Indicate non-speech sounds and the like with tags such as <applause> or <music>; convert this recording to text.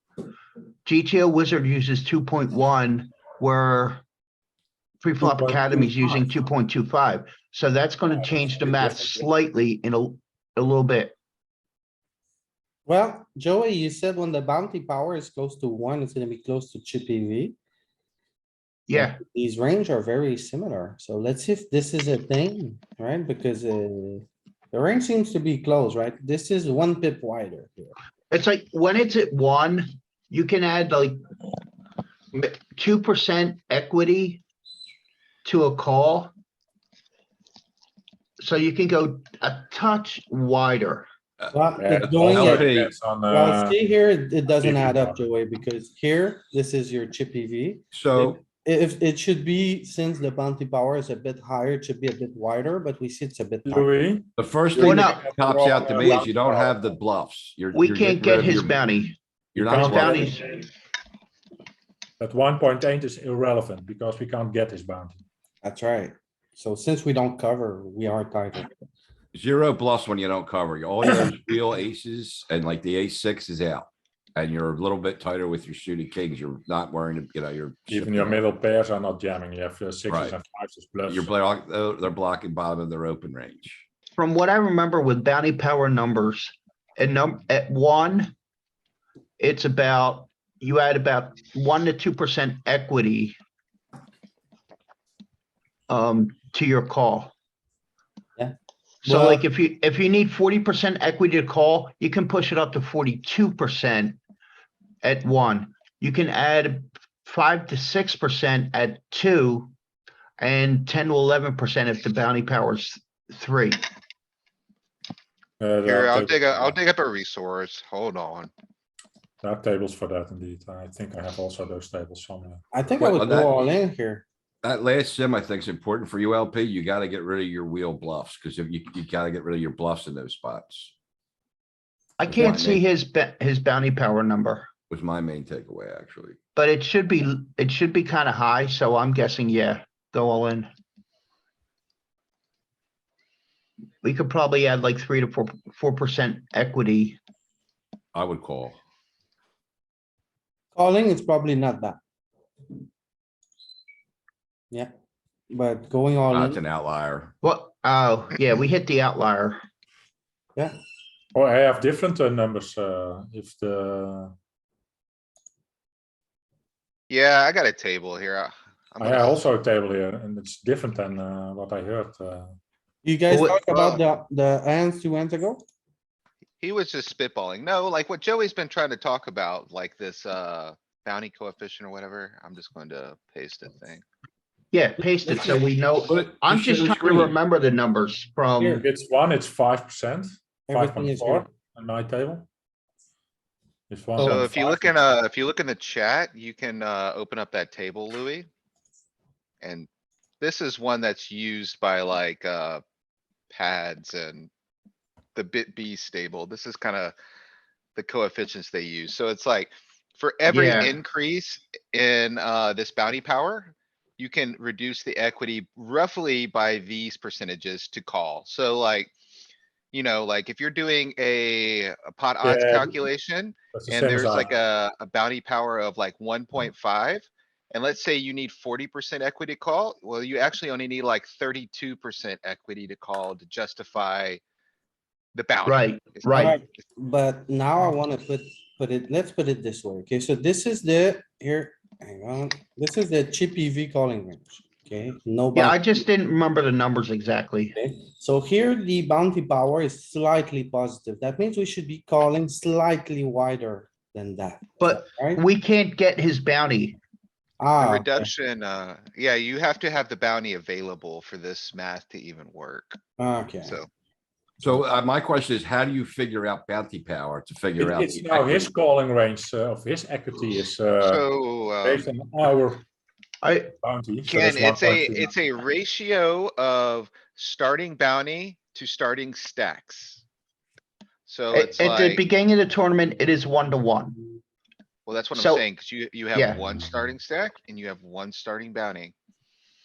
GTO Wizard uses two point one where Preflop Academy's using two point two five. So that's going to change the math slightly in a, a little bit. Well, Joey, you said when the bounty power is close to one, it's gonna be close to chippy V. Yeah, These range are very similar, so let's see if this is a thing, right? Because uh, the range seems to be close, right? This is one pip wider here. it's like when it's at one, you can add like two percent equity to a call. So you can go a touch wider. Well, Yeah, it's going all at- of it's on the- Well, see here, it it doesn't chippy add up, V. Joey, because here, this is your chippy V. So, If, it should be, since the bounty power is a bit higher, it should be a bit wider, but we see it's a bit. tighter. Louis, the first Well, thing no. that pops out to me is you don't have the bluffs. You're. We you're can't get getting rid of his your- bounty. You're His not. bounty. bluffing. that one point eight is irrelevant because we can't get his bounty. That's right. So since we don't cover, we are tighter. Zero bluffs when you don't cover. You- <laughs> All your real aces and like the ace six is out. And you're a little bit tighter with your shooting kings. You're not worrying, you know, you're. Even your middle pairs are not jamming. You have uh, sixes Right. and fives as bluffs. You're block, they're they're blocking bottom of their open range. From what I remember with bounty power numbers, at num, at one, it's about, you add about one to two percent equity um, to your call. Yeah. So Well- like if you, if you need forty percent equity to call, you can push it up to forty-two percent at one. You can add five to six percent at two and ten to eleven percent if the bounty power's three. Uh, there Here, are I'll tables dig, for a- I'll that. dig up a resource, hold on. There are tables for that indeed. I think I have also those tables somewhere. I think I Well, would that- go all in here. That last sim, I think is important for you LP. You gotta get rid of your wheel bluffs because if you, you gotta get rid of your bluffs in those spots. I Yeah, can't I see mean- his, ba- his bounty power number, Was my main takeaway, actually. but it should be, it should be kind of high, so I'm guessing, yeah, go all in. We could probably add like three to four, four percent equity. I would call. Calling, it's probably not that. Yeah, but going all That's in, an outlier. What, oh, yeah, we hit the outlier. Or Oh, I have different uh, numbers, uh, if the, Yeah, I got a table here. I- I'm I gonna- also a table here and it's different than, uh, what I heard. uh, you guys Well, uh, talked about the, the hands two hands ago? He was just spitballing. No, like what Joey's been trying to talk about, like this, uh, bounty coefficient or whatever. I'm just going to paste a thing. Yeah, paste it so we know. But I'm just trying to remember the numbers Here. from, If it's one, it's five percent, five Everything point is good. four on my table. If one. So point if you five, look in, uh, if you look in the chat, you can, uh, open up that table, Louis. And this is one that's used by like, uh, pads and the bit B stable. This is kinda the coefficients they use. So it's like, for every Yeah. increase in, uh, this bounty power, you can reduce the equity roughly by these percentages to call. So like, you know, like if you're doing a a pot odds Yeah. calculation, that's the and same there's as I- Mm-hmm. like a, a bounty power of like one point five. And let's say you need forty percent equity call, well, you actually only need like thirty-two percent equity to call to justify the bounty. right, It's- right. But now I wanna put, put it, let's put it this way, okay, so this is the, here, hang on, this is the chippy V calling range, okay? No. Yeah, I bounty. just didn't remember the numbers exactly. Okay, so here the bounty power is slightly positive. That means we should be calling slightly wider than that, But right? we can't get his bounty. Ah, The okay. reduction, uh, yeah, you have to have the bounty available for this math to even work, Okay, so. So uh, my question is, how do you figure out bounty power to figure It- out? It's the now his equity? calling range uh, of his equity is uh, So, uh, based on our I, bounty. so Ken, that's it's a, 1.2. it's a ratio of starting bounty to starting stacks. So At it's at the like. beginning of the tournament, it is one to one. Well, that's what So- I'm saying, cuz you, you yeah. have one starting stack and you have one starting bounty.